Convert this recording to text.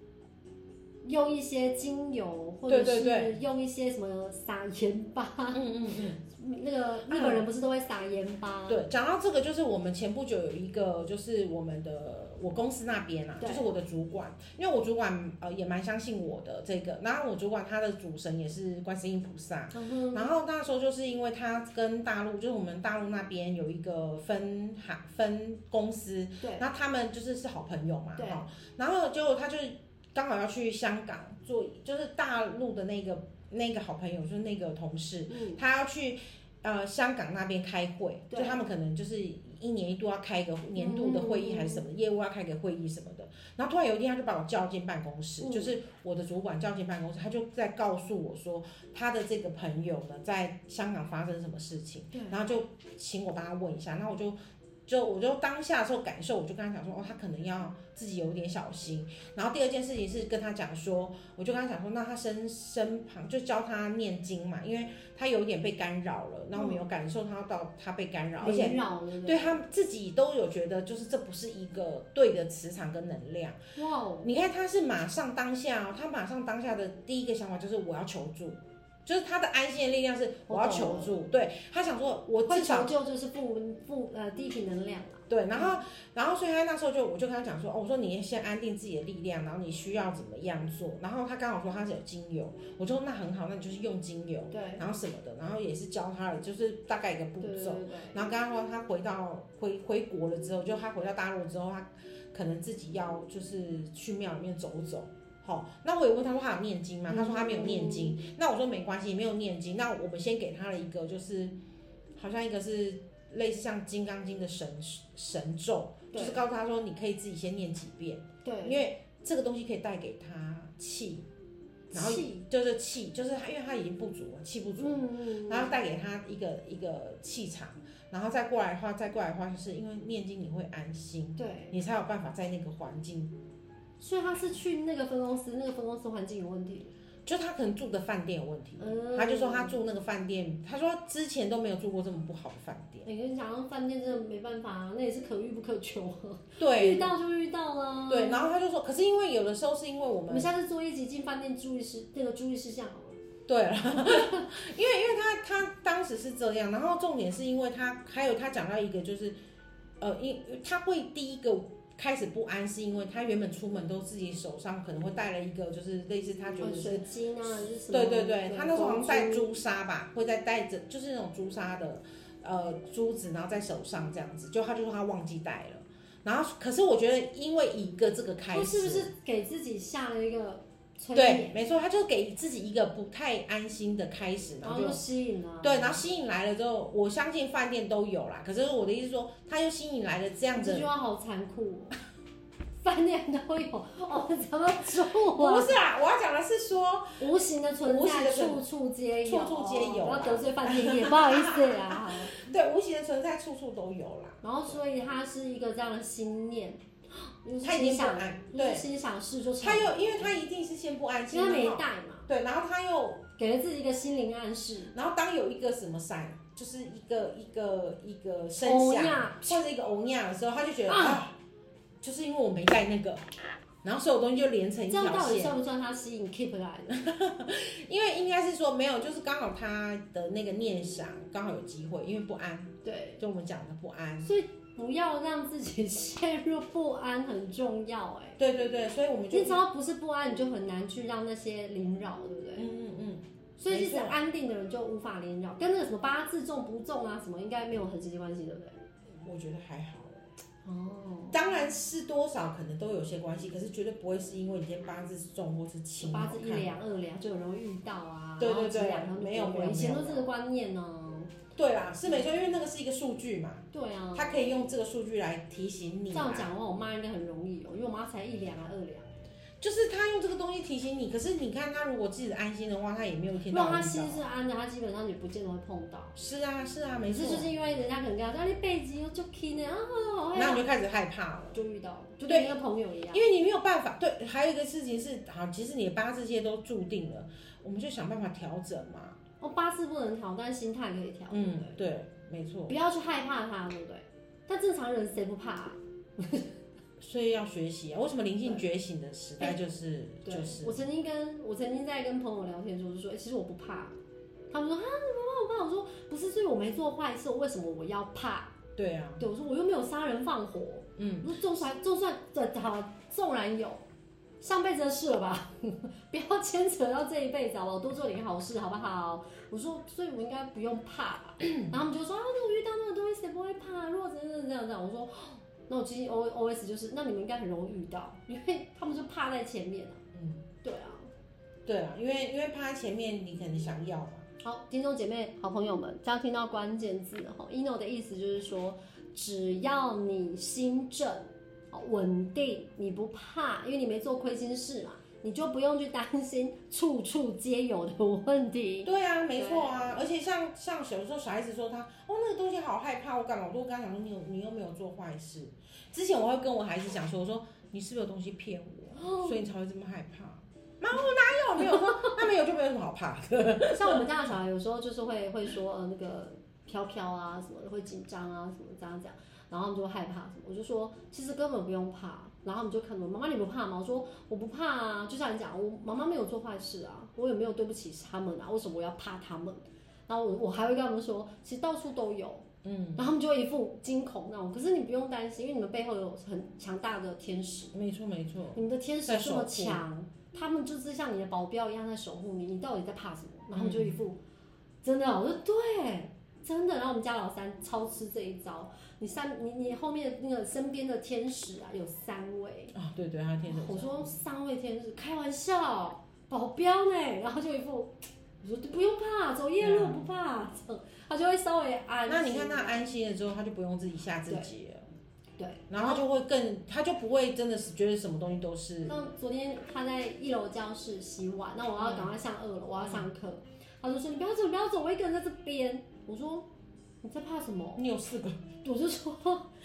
用一些精油，或者对对对是用一些什么撒盐巴，嗯嗯 那个日本人不是都会撒盐巴？对，讲到这个，就是我们前不久有一个，就是我们的我公司那边啊，对就是我的主管，因为我主管呃也蛮相信我的这个，然后我主管他的主神也是观世音菩萨，嗯哼，然后那时候就是因为他跟大陆，就是我们大陆那边有一个分行分公司，对，那他们就是是好朋友嘛，对哈。然后结果他就刚好要去香港做，就是大陆的那个那个好朋友，就是那个同事，嗯，他要去呃香港那边开会，对就他们可能就是一年一度要开一个年度的会议还是什么、业务要开个会议什么的。然后突然有一天他就把我叫进办公室，嗯就是我的主管叫进办公室，他就在告诉我说他的这个朋友呢在香港发生什么事情。对，然后就请我帮他问一下，那我就就我就当下的时候感受，我就跟他讲说，哦，他可能要自己有点小心。然后第二件事情是跟他讲说，我就跟他讲说，那他身身旁就教他念经嘛，因为他有点被干扰了，那我们有感受他到他被干扰，而且凌扰了，对他自己都有觉得，就是这不是一个对的磁场跟能量。对，哇哦，你看他是马上当下哦，他马上当下的第一个想法就是我要求助，就是他的安心的力量是我要求助，对他想说，我会至求少救就是负负呃低频能量啦，对，然后然后所以他那时候就我就跟他讲说，哦，我说你先安定自己的力量，然后你需要怎么样做，然后他刚好说他是有精油，我就说那很好，那你就是用精油，对，然后什么的，然后也是教他了，就是大概一个步对对骤。对对。然后刚刚说他回到回回国了之后，就他回到大陆之后，他可能自己要就是去庙里面走走。好、那我也问他说他有念经吗？他说他没有念嗯经。那我说没关系，没有念经。那我们先给他了一个就是好像一个是类似像《金刚经》的神神咒，对就是告诉他说你可以自己先念几遍，对，因为这个东西可以带给他气，然后气，就是气，就是他因为他已经不足了，气不足。嗯，然后带给他一个一个气场，然后再过来的话，再过来的话，就是因为念经你会安心，对，你才有办法在那个环境，所以他是去那个分公司，那个分公司环境有问题，就他可能住的饭店有问题，嗯，他就说他住那个饭店，他说之前都没有住过这么不好的饭店，你跟你讲，饭店真的没办法、啊那也是可遇不可求啊。遇对到就遇到啦。对，，然后他就说，可是因为有的时候是因为我我们们下次做一集进饭店注意事那个注意事项好了。对了，因为因为他他当时是这样，然后重点是因为他还有他讲到一个就是，呃，因他会第一个开始不安，是因为他原本出门都自己手上可能会带了一个就是类似他觉得哦是，水晶啊，还是什么？对对对，他那时候好像带珠朱砂吧，会再带着就是那种朱砂的呃珠子，然后在手上这样子，就他就说他忘记带了，然后可是我觉得因为一个这个开他始，是不是给自己下了一个催对眠，，没错，他就给自己一个不太安心的开始，然然后后就就吸引了？啊对，然后吸引来了之后，我相信饭店都有啦。可是我的意思说，他又吸引来了这样这子，句话好残酷哦。饭店都有，哦，怎么住不啊？是啦，我要讲的是说，无形的存无形在，的存处处皆有，处处皆有啊不要得罪饭店业，不好意思啦。 对无形的存在处处都有啦。 然后，所以它是一个这样的心念，就是他已经心不想，安，就对是，心想事就成他了，又因为他一定是先不安因心，为他没然后带嘛，对，然后他又给了自己一个心灵暗示。然后当有一个什么闪，就是一个一个一个声欧响，亚，或者一个欧亚的时候，他就觉得哦啊啊，就是因为我没带那个，然后所有东西就连成这一样条到底线。算不算他吸引 keep 来 的？因为应该是说没有，就是刚好他的那个念想刚好有机会，因为不安，对，就我们讲的不安。不要让自己陷入不安很重要哎、对对对，所以我们就你只要不是不安，你就很难去让那些凌扰，对不对？嗯嗯嗯，所以没其实错安定的人就无法凌扰，跟那个什么八字重不重啊什么，应该没有很直接关系，对不对？嗯我觉得还好。哦，当然是多少可能都有些关系，可是绝对不会是因为你今天八字是重或是轻。八字一好看两二两就很容易遇到啊，对对然后几对两然后就没有不会没有以前没都有这个观念呢、对啦，是没错，因为那个是一个数据嘛。对啊，他可以用这个数据来提醒你这啊样嘛，讲的话，我妈应该很容易哦，因为我妈才一两啊二两，就是他用这个东西提醒你。可是你看他如果自己安心的话，他也没有一如天到果晚她遇到心是安的，她基本上也不见得会碰到。是啊是啊，没每错次。就是因为人家可能跟她说，啊你背脊又就 k 呢，啊，好害然后你怕就开始害怕了，就遇到了，就对跟一个朋友一样。因为你没有办法。对，还有一个事情是，好，其实你的八字这些都注定了，我们就想办法调整嘛。哦，八字不能调，但是心态可以调，对不嗯对，对，没错。不要去害怕它，对不对？但正常人谁不怕、啊？所以要学习啊，为什么灵性觉醒的时代就是哎对，就是我曾经跟我曾经在跟朋友聊天的时候就说，欸其实我不怕。他们说啊，你不怕不怕？我说不是，所以我没做坏事，我为什么我要怕？对啊，对我说我又没有杀人放火，嗯，我说就算就算这好了，纵然有上辈子的事了吧，不要牵扯到这一辈子好不好？多做点好事好不好？我说，所以我应该不用怕 吧？然后他们就说啊，那我遇到那个东西谁不会怕？啊如果怎样怎样怎样怎样，我说。那我最近 O O S 就是，那你们应该很容易遇到，因为他们就怕在前面啊。嗯，对啊。对啊，因为因为怕前面你可能想要啊嘛，好，听众姐妹、好朋友们，这样听到关键字哈，ino 的意思就是说，只要你心正、哦稳定，你不怕，因为你没做亏心事嘛，你就不用去担心处处皆有的问题。对啊，没错啊，而且像像有时候小孩子说他哦那个东西好害怕，我干嘛？我都跟他讲说你有你又没有做坏事。之前我会跟我孩子讲说，我说你是不是有东西骗我，所以你才会这么害怕？妈，我哪有？没有我说那没有就没有什么好怕的。像我们家的小孩有时候就是会会说呃那个飘飘啊什么的，会紧张啊什么这样这样，然后他们就会害怕什么，我就说其实根本不用怕，然后他们就看着我妈妈你不怕吗？我说我不怕啊，就像你讲，我妈妈没有做坏事啊，我也没有对不起他们啊，为什么我要怕他们？然后我我还会跟他们说，其实到处都有，嗯，然后他们就会一副惊恐那种，可是你不用担心，因为你们背后有很强大的天使。没错没错，你的天使嗯在这守么护强，他们就是像你的保镖一样在守护你，你到底在怕什么？然后就一嗯副、真的啊，我说对，真的。然后我们家老三超吃这一招，你三你你后面那个身边的天使啊有三位，啊对对，他天生我说三位天使开玩笑，保镖呢？然后就一副我说不用怕，走夜路不怕，这样他就会稍微安心。啊那你看他安心了之后，他就不用自己吓自己了。对，然后就会更，他就不会真的是觉得什么东西都是，那昨天他在一楼教室洗碗，那我要赶快上二楼，我要上课。他就说：“你不要走，你不要走，我一个人在这边。”我说：“你在怕什么你有四个，？”我就说：“